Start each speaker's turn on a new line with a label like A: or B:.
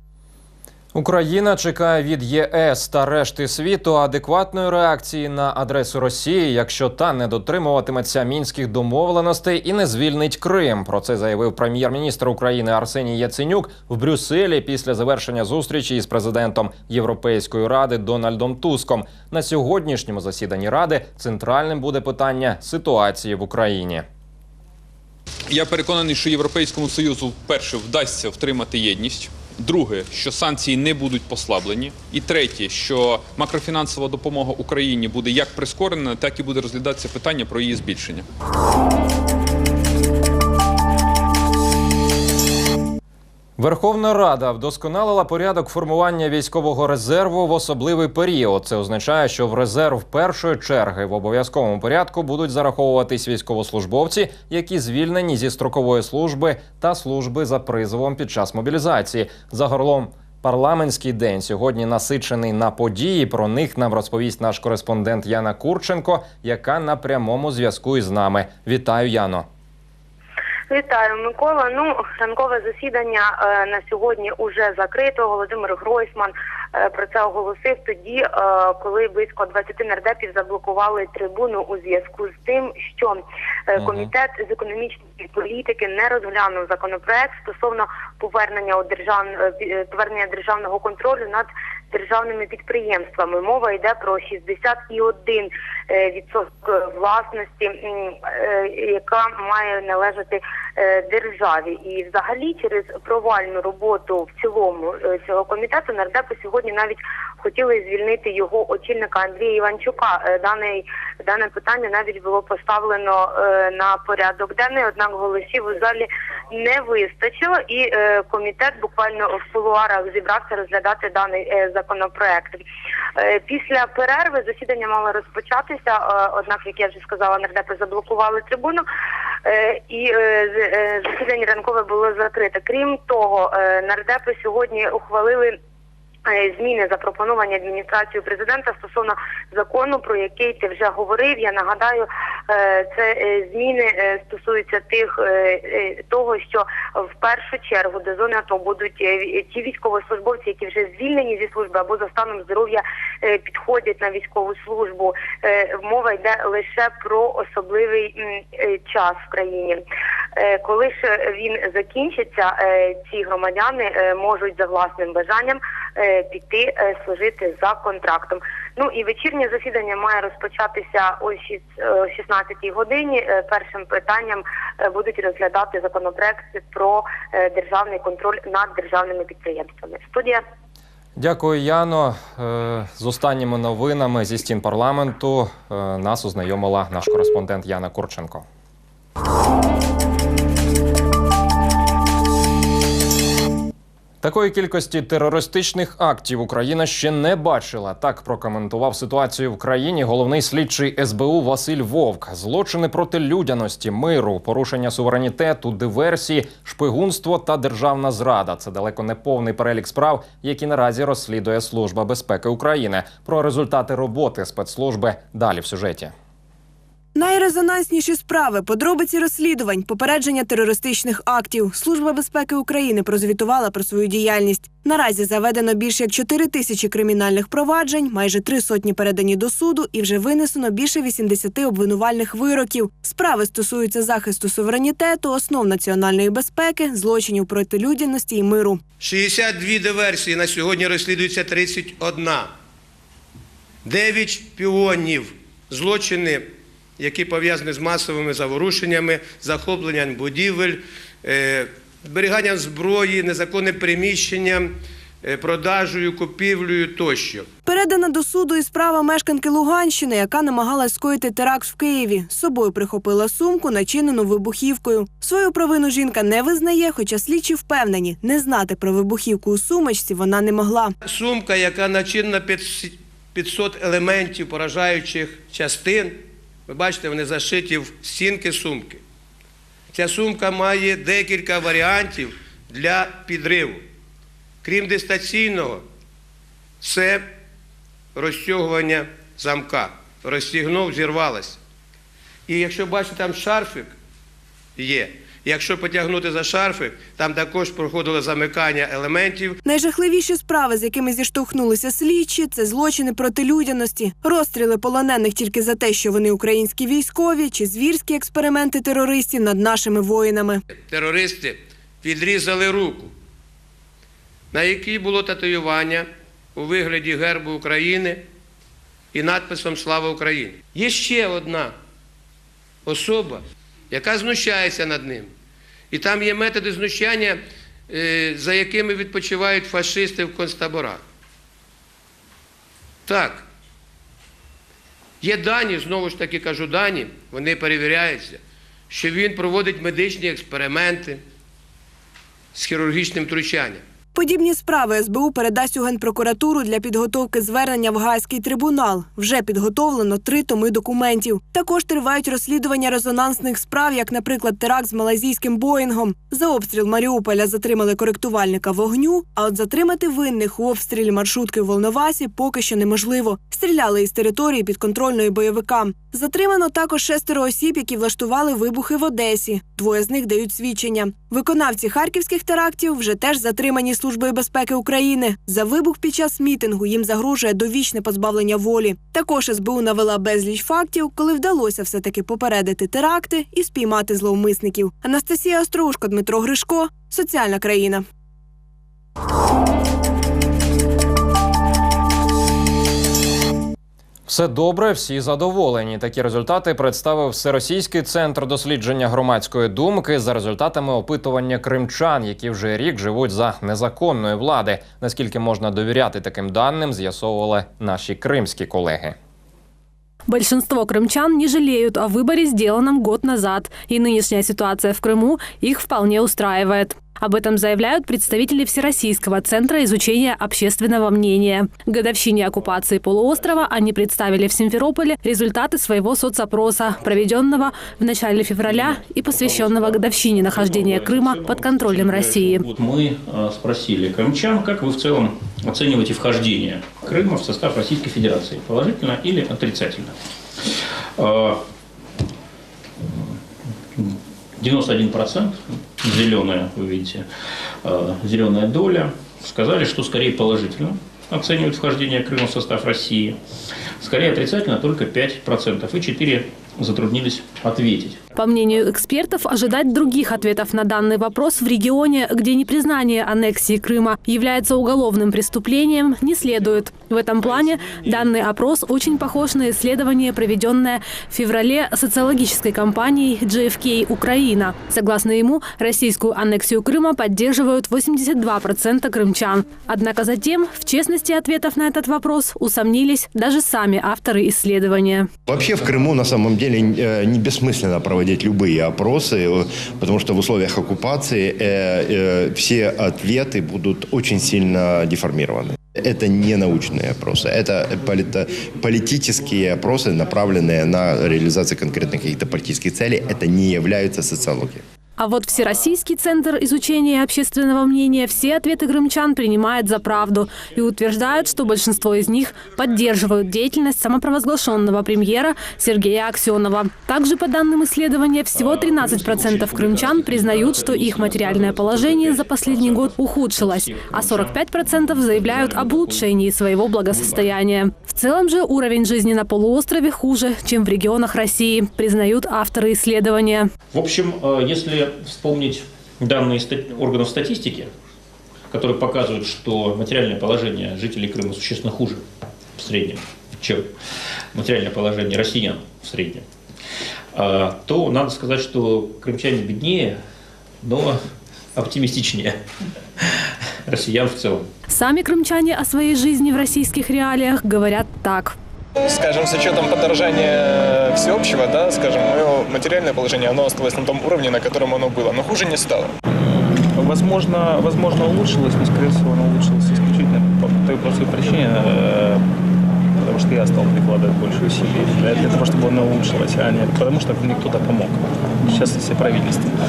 A: Україна чекає від ЄС та решти світу адекватної реакції на адресу Росії, якщо та не дотримуватиметься мінських домовленостей і не звільнить Крим. Про це заявив прем'єр-міністр України Арсеній Яценюк в Брюсселі після завершення зустрічі із президентом Європейської ради Дональдом Туском. На сьогоднішньому засіданні ради центральним буде питання ситуації в Україні.
B: Я переконаний, що Європейському Союзу вперше вдасться втримати єдність. Друге, що санкції не будуть послаблені. І третє, що макрофінансова допомога Україні буде як прискорена, так і буде розглядатися питання про її збільшення.
A: Верховна Рада вдосконалила порядок формування військового резерву в особливий період. Це означає, що в резерв першої черги в обов'язковому порядку будуть зараховуватись військовослужбовці, які звільнені зі строкової служби та служби за призовом під час мобілізації. Загалом парламентський день сьогодні насичений на події. Про них нам розповість наш кореспондент Яна Курченко, яка на прямому зв'язку із нами. Вітаю, Яно.
C: Вітаю, Микола. Ну, ранкове засідання е, на сьогодні уже закрито. Володимир Гройсман е, про це оголосив тоді, е, коли близько 20 нардепів заблокували трибуну у зв'язку з тим, що е, комітет з економічної політики не розглянув законопроект стосовно повернення у держав... е, е, повернення державного контролю над державними підприємствами. Мова йде про 61 е, відсоток власності, е, яка має належати е, державі. І взагалі через провальну роботу в цілому е, цього комітету нардепи сьогодні навіть хотіли звільнити його очільника Андрія Іванчука. Е, Дане, дане питання навіть було поставлено е, на порядок денний, однак голосів у залі не вистачило, і е, комітет буквально в кулуарах зібрався розглядати даний е, законопроект. Е, Після перерви засідання мало розпочатися, е, однак, як я вже сказала, нардепи заблокували трибуну. Е, І е, засідання ранкове було закрите. Крім того, нардепи сьогодні ухвалили зміни запропоновані адміністрацією президента стосовно закону, про який ти вже говорив. Я нагадаю, е, це е, зміни е, стосуються тих е, е, того, що в першу чергу до зони АТО будуть е, ті військовослужбовці, які вже звільнені зі служби або за станом здоров'я е, підходять на військову службу. Е, Мова йде лише про особливий е, час в країні. Е, Коли ж він закінчиться, е, ці громадяни е, можуть за власним бажанням е, піти е, служити за контрактом. Ну і вечірнє засідання має розпочатися о 16 годині. Е, Першим питанням е, будуть розглядати законопроект про е, державний контроль над державними підприємствами. Студія.
A: Дякую, Яно. Е, З останніми новинами зі стін парламенту е, нас ознайомила наш кореспондент Яна Курченко. Такої кількості терористичних актів Україна ще не бачила. Так прокоментував ситуацію в країні головний слідчий СБУ Василь Вовк. Злочини проти людяності, миру, порушення суверенітету, диверсії, шпигунство та державна зрада. Це далеко не повний перелік справ, які наразі розслідує Служба безпеки України. Про результати роботи спецслужби далі в сюжеті.
D: Найрезонансніші справи, подробиці розслідувань, попередження терористичних актів. Служба безпеки України прозвітувала про свою діяльність. Наразі заведено більше як 4 тисячі кримінальних проваджень, майже три сотні передані до суду і вже винесено більше 80 обвинувальних вироків. Справи стосуються захисту суверенітету, основ національної безпеки, злочинів проти людяності і миру.
E: 62 диверсії на сьогодні розслідується 31. 9 шпіонів, злочини, які пов'язані з масовими заворушеннями, захопленням будівель, е, зберіганням зброї, незаконним приміщенням, е, продажею, купівлею тощо.
D: Передана до суду і справа мешканки Луганщини, яка намагалась скоїти теракт в Києві. З собою прихопила сумку, начинену вибухівкою. Свою провину жінка не визнає, хоча слідчі впевнені, не знати про вибухівку у сумочці вона не могла.
E: Сумка, яка начинена під сі- 500 елементів поражаючих частин. Ви бачите, вони зашиті в стінки сумки. Ця сумка має декілька варіантів для підриву. Крім дистанційного, це розтягування замка. Розтягнув, зірвалося. І якщо бачите, там шарфик є. Якщо потягнути за шарфик, там також проходило замикання елементів
D: Найжахливіші справи, з якими зіштовхнулися слідчі, це злочини проти людяності, розстріли полонених тільки за те, що вони українські військові, чи звірські експерименти терористів над нашими воїнами.
E: терористи відрізали руку, на якій було татуювання у вигляді гербу України і надписом Слава Україні. Є ще одна особа, яка знущається над ним. І там є методи знущання, е, за якими відпочивають фашисти в концтаборах. Так. Є дані, знову ж таки кажу дані, вони перевіряються, що він проводить медичні експерименти з хірургічним втручанням.
D: Подібні справи СБУ передасть у генпрокуратуру для підготовки звернення в Гаазький трибунал. Вже підготовлено три томи документів. Також тривають розслідування резонансних справ, як, наприклад, теракт з малазійським Боїнгом. За обстріл Маріуполя затримали коректувальника вогню. А от затримати винних у обстрілі маршрутки в Волновасі поки що неможливо. Стріляли із території підконтрольної бойовикам. Затримано також шестеро осіб, які влаштували вибухи в Одесі. Двоє з них дають свідчення. Виконавці харківських терактів вже теж затримані службою безпеки України. За вибух під час мітингу їм загрожує довічне позбавлення волі. Також СБУ навела безліч фактів, коли вдалося все таки попередити теракти і спіймати зловмисників. Анастасія Острушко, Дмитро Гришко, соціальна країна.
A: Все добре, всі задоволені. Такі результати представив всеросійський центр дослідження громадської думки за результатами опитування кримчан, які вже рік живуть за незаконної влади. Наскільки можна довіряти таким даним, з'ясовували наші кримські колеги.
F: Большинство кримчан не жалеют о выборе, сделанном год назад, и нынешняя ситуация в Крыму их вполне устраивает. Об этом заявляют представители Всероссийского центра изучения общественного мнения. К годовщине оккупации полуострова они представили в Симферополе результаты своего соцопроса, проведенного в начале февраля и посвященного годовщине нахождения Крыма под контролем России.
G: Вот мы э, спросили крымчан, как вы в целом оцениваете вхождение Крыма в состав Российской Федерации, положительно или отрицательно? Э, 91% зеленая, вы видите, э, зеленая доля, сказали, что скорее положительно оценивают вхождение Крыма в состав России. Скорее отрицательно только 5%, и 4 затруднились ответить.
F: По мнению экспертов, ожидать других ответов на данный вопрос в регионе, где непризнание аннексии Крыма является уголовным преступлением, не следует. В этом плане данный опрос очень похож на исследование, проведенное в феврале социологической компанией GFK Украина. Согласно ему, российскую аннексию Крыма поддерживают 82% крымчан. Однако затем в честности ответов на этот вопрос усомнились даже сами авторы исследования.
H: Вообще в Крыму на самом деле э, не бессмысленно проводить любые опросы, э, потому что в условиях оккупации э, все ответы будут очень сильно деформированы. Это не научные опросы, это политические опросы, направленные на реализацию конкретных каких-то политических целей. Это не является социологией.
F: А вот Всероссийский центр изучения общественного мнения все ответы крымчан принимает за правду и утверждают, что большинство из них поддерживают деятельность самопровозглашенного премьера Сергея Аксенова. Также, по данным исследования, всего 13% крымчан признают, что их материальное положение за последний год ухудшилось, а 45% заявляют об улучшении своего благосостояния. В целом же уровень жизни на полуострове хуже, чем в регионах России, признают авторы исследования.
G: В общем, э, если вспомнить данные органов статистики, которые показывают, что материальное положение жителей Крыма существенно хуже в среднем, чем материальное положение россиян в среднем, э, то надо сказать, что крымчане беднее, но оптимистичнее россиян в целом.
F: Сами крымчане о своей жизни в российских реалиях говорят так.
I: Скажем, с учетом подорожания всеобщего, да, скажем, мое материальное положение, оно осталось на том уровне, на котором оно было, но хуже не стало.
J: Возможно, возможно улучшилось, но, скорее всего, оно улучшилось исключительно по той простой причине, э, потому что я стал прикладывать больше усилий для, для того, чтобы она улучшилась, а не потому что мне кто-то помог. Сейчас все правительство.